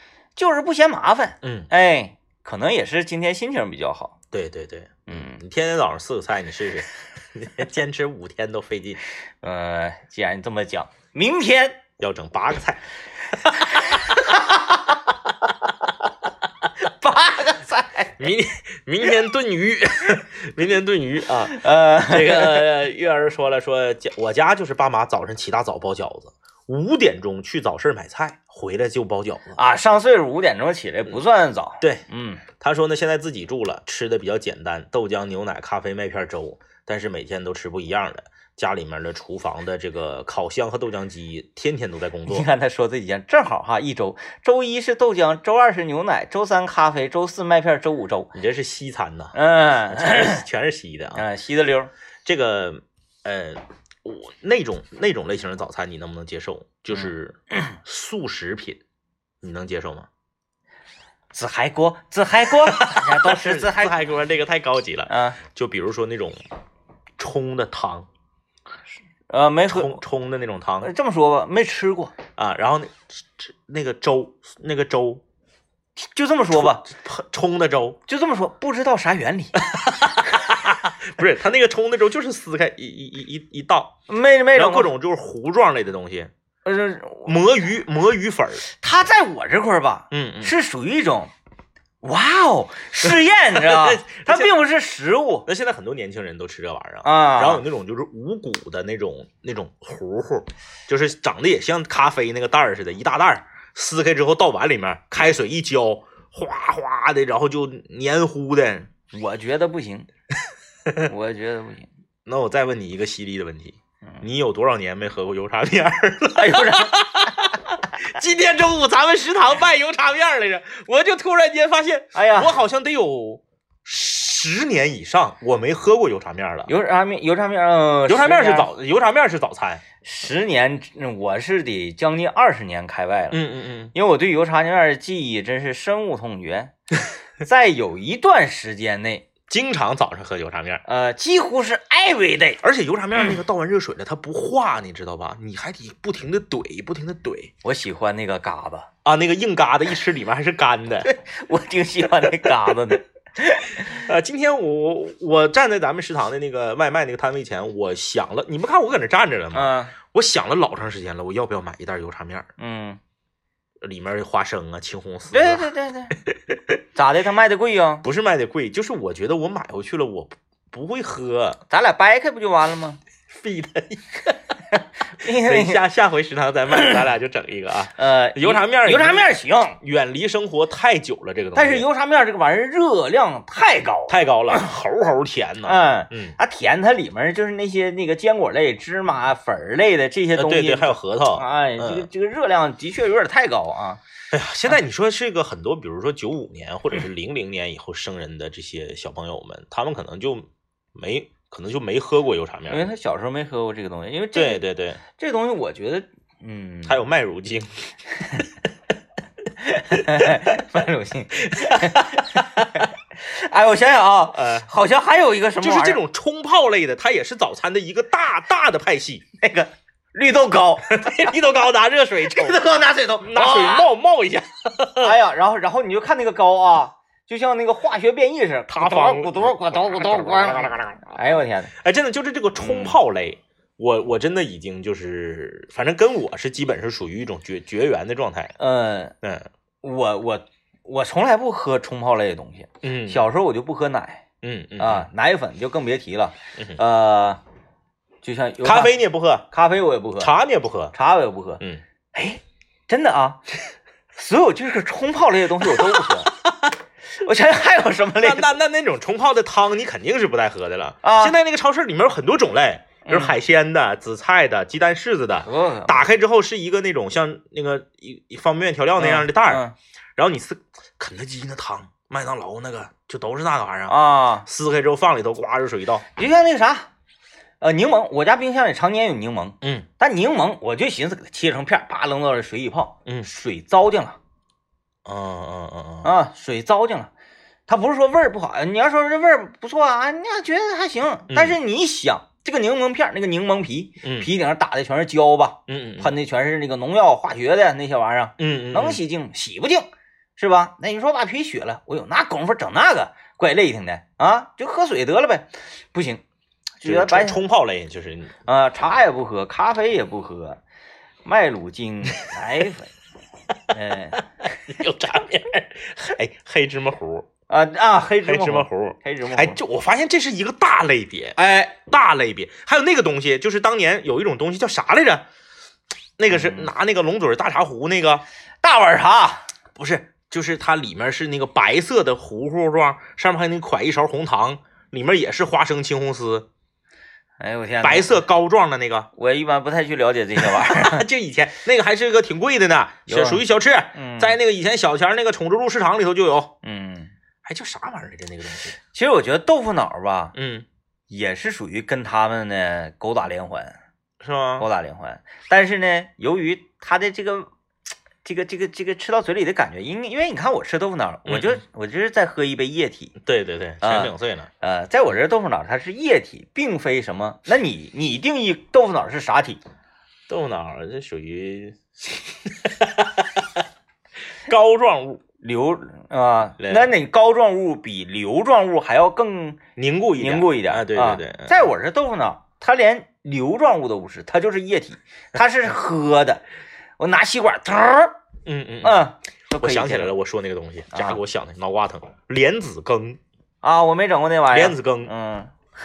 就是不嫌麻烦。嗯，哎，可能也是今天心情比较好。对对对，嗯，你天天早上四个菜，你试试，坚持五天都费劲，呃，既然你这么讲，明天要整八个菜。八个菜，明明天炖鱼， 明天炖鱼啊。呃， 这个月儿说了说，家我家就是爸妈早晨起大早包饺子，五点钟去早市买菜，回来就包饺子。啊，上岁数五点钟起来不算早。对，嗯，他说呢，现在自己住了，吃的比较简单，豆浆、牛奶、咖啡、麦片、粥，但是每天都吃不一样的。家里面的厨房的这个烤箱和豆浆机天天都在工你作。看他说这几件，正好哈，一周，周一是豆浆，周二是牛奶，周三咖啡，周四麦片，周五粥。你这是西餐呐、嗯，全是全是西的啊。嗯，稀的溜儿。这个呃，我那种那种类型的早餐你能不能接受？就是嗯速食品，你能接受吗？紫海锅，紫海 锅，哎大家都吃 紫海自嗨锅这个太高级了。啊，就比如说那种冲的汤，呃，没喝，冲冲的那种汤呃这么说吧，没吃过，啊，然后那吃那个粥，那个粥就这么说吧，泡冲的粥，就这么说，不知道啥原理，不是它那个冲的粥就是撕开一一一一一道，没没然整后过，各种就是糊状类的东西，呃，魔芋魔芋粉儿，他在我这块儿吧，嗯嗯，？是属于一种，哇哦，试验，你知道吧 它并不是食物那现在很多年轻人都吃这玩意儿。啊，然后有那种就是无骨的那种那种糊糊，就是长得也像咖啡那个袋儿似的，一大袋儿，撕开之后倒碗里面，开水一浇，哗哗的，然后就黏糊的，我觉得不 行，我觉得不行， 那我再问你一个犀利的问题嗯，你有多少年没喝过油茶面儿了？ 哎呦，今天中午咱们食堂卖油茶面儿来着，我就突然间发现，哎呀我，好像得有十年以上我没喝过油茶面儿了。油炸面，油炸面，嗯，油茶面儿是十年早，油茶面儿是早餐。十年，嗯我是得将近二十年开外了。嗯嗯嗯，因为我对 油茶牛面的记忆真是深恶痛绝。在有一段时间内，经常早上喝油炸面儿，呃，几乎是 every day。而且油炸面儿嗯那个倒完热水了，它不化，你知道吧？你还得不停的怼，不停的怼我喜欢那个嘎巴，啊，那个硬疙瘩一吃里面还是干 的。我挺喜欢那嘎巴 的。呃，今天我我站在咱们食堂的那个外卖那个摊位前，我想了，你不看我搁那站着了吗？嗯我想了老长时间了，我要不要买一袋油炸面儿？嗯，里面花生啊、青红丝、对啊，对对对，咋的？他卖的贵啊呀、不是卖的贵，就是我觉得我买回去了，我不不会喝， 咱俩掰开不就完了吗？ 废了。因等为下下回食堂再卖，咱俩就整一个啊。呃，油炸面儿油炸面儿行，远离生活太久了，这个东西，但是油炸面儿这个玩意儿热量太高，太高了，齁齁甜呐。嗯，嗯，它甜，它里面儿就是那些那个坚果类、芝麻啊粉儿类的这些呃东对西对，，还有核桃。哎，这个嗯这个热量的确有点太高啊。哎呀，现在你说这个很多，比如说九五年或者是零零年以后生人的这些小朋友们，他们可能就没可能就没喝过油炸面因为他儿。小时候没喝过这个东西，因为对哎这对对，这东西我觉得，嗯，还有麦乳精， 范荣幸。哎，我想想啊，呃，好像还有一个什么就是玩意儿这种冲泡类的，它也是早餐的一个大大的派 系。那个绿豆 糕，绿豆糕拿热水冲 啊绿，豆糕拿水头拿水冒冒 一下，哎呀，然后然后你就看那个糕啊，就像那个化学变异似的，塌方咕嘟咕 嘟咕嘟咕嘟。哎呦我天哪！哎，真的就是这个嗯冲泡类，我我真的已经就是，反正跟我是基本是属于一种绝绝缘的状态。嗯，嗯我我我从来不喝冲泡类的东西，嗯小时候我就不喝奶嗯嗯啊，奶粉就更别提了嗯。呃，就像有咖啡你也不喝，咖啡我也不喝，茶你也不喝，茶我也不喝。嗯，哎，真的 啊，所有就是冲泡类的东西我都不喝。我想想还有什么类那 的？那那那种冲泡的汤你肯定是不带喝的了。啊嗯现在那个超市里面有很多种类，有海鲜的、紫菜的、鸡蛋柿子的。打开之后是一个那种像那个一一方便面调料那样的袋儿，嗯然后你撕肯德基那汤、麦当劳那个就都是那个玩意儿，啊，撕开之后放里头，呱热水一倒，你就像那个啥，呃，柠檬，我家冰箱里常年有柠檬，嗯但柠檬我就寻思给它切成片儿，啪扔到水里泡，嗯水糟践了嗯嗯嗯嗯，啊，水糟践了。它不是说味儿不好，呃你要说这味儿不错啊，你要觉得还行。但是你一想，这个柠檬片儿，那个柠檬皮，嗯皮顶上打的全是胶吧，嗯嗯喷的全是那个农药、化学的那些玩意儿，啊嗯嗯能洗净吗洗不净，是吧？那你说把皮削了，我有那功夫整那个，怪累挺的啊，就喝水得了呗。不行，就就觉得是白冲冲泡类，就是 你啊、茶也不喝，咖啡也不喝，麦乳 精、奶粉，嗯、有炸面儿，哎，黑芝麻糊，啊啊，黑芝黑麻芝麻糊，糊，黑芝麻糊，哎，这我发现这是一个大类别，哎，大类别，还有那个东西，就是当年有一种东西叫啥来着？那个是嗯拿那个龙嘴儿大茶壶那个，大碗茶，不是，就是它里面是那个白色的糊糊状，上面还能㧟一勺红糖，里面也是花生、青红丝，哎呦我天，白，色膏状的那个。我一般不太去了解这些玩意 儿，就以前那个还是个挺贵的呢，有啊是属于小吃，嗯在那个以前小前那个崇州路市场里头就有，嗯，还叫啥玩意儿来啊 着那个东西？其实我觉得豆腐脑吧，嗯，也是属于跟他们呢勾搭连环。是吗？高打连环。但是呢，由于它的这个这个这个这个吃到嘴里的感觉，因为因为你看我吃豆腐脑，我就嗯我就是在喝一杯液体。对对对，三十岁呢，呃，在我这儿豆腐脑它是液体，并非什么。那你你定义豆腐脑是啥体？豆腐脑儿这属于 膏状物，流啊、对那你膏状物比流状物还要更凝固一点，凝固一点啊，对对对，啊嗯在我这豆腐脑，它连流状物都不是，它就是液体，它是喝的。我拿吸管，头儿，嗯嗯嗯，嗯，都我可以想起进来了，我说那个东西，啊这下给我想的脑瓜疼，莲子羹，啊，我没整过那玩意儿。莲子羹，嗯，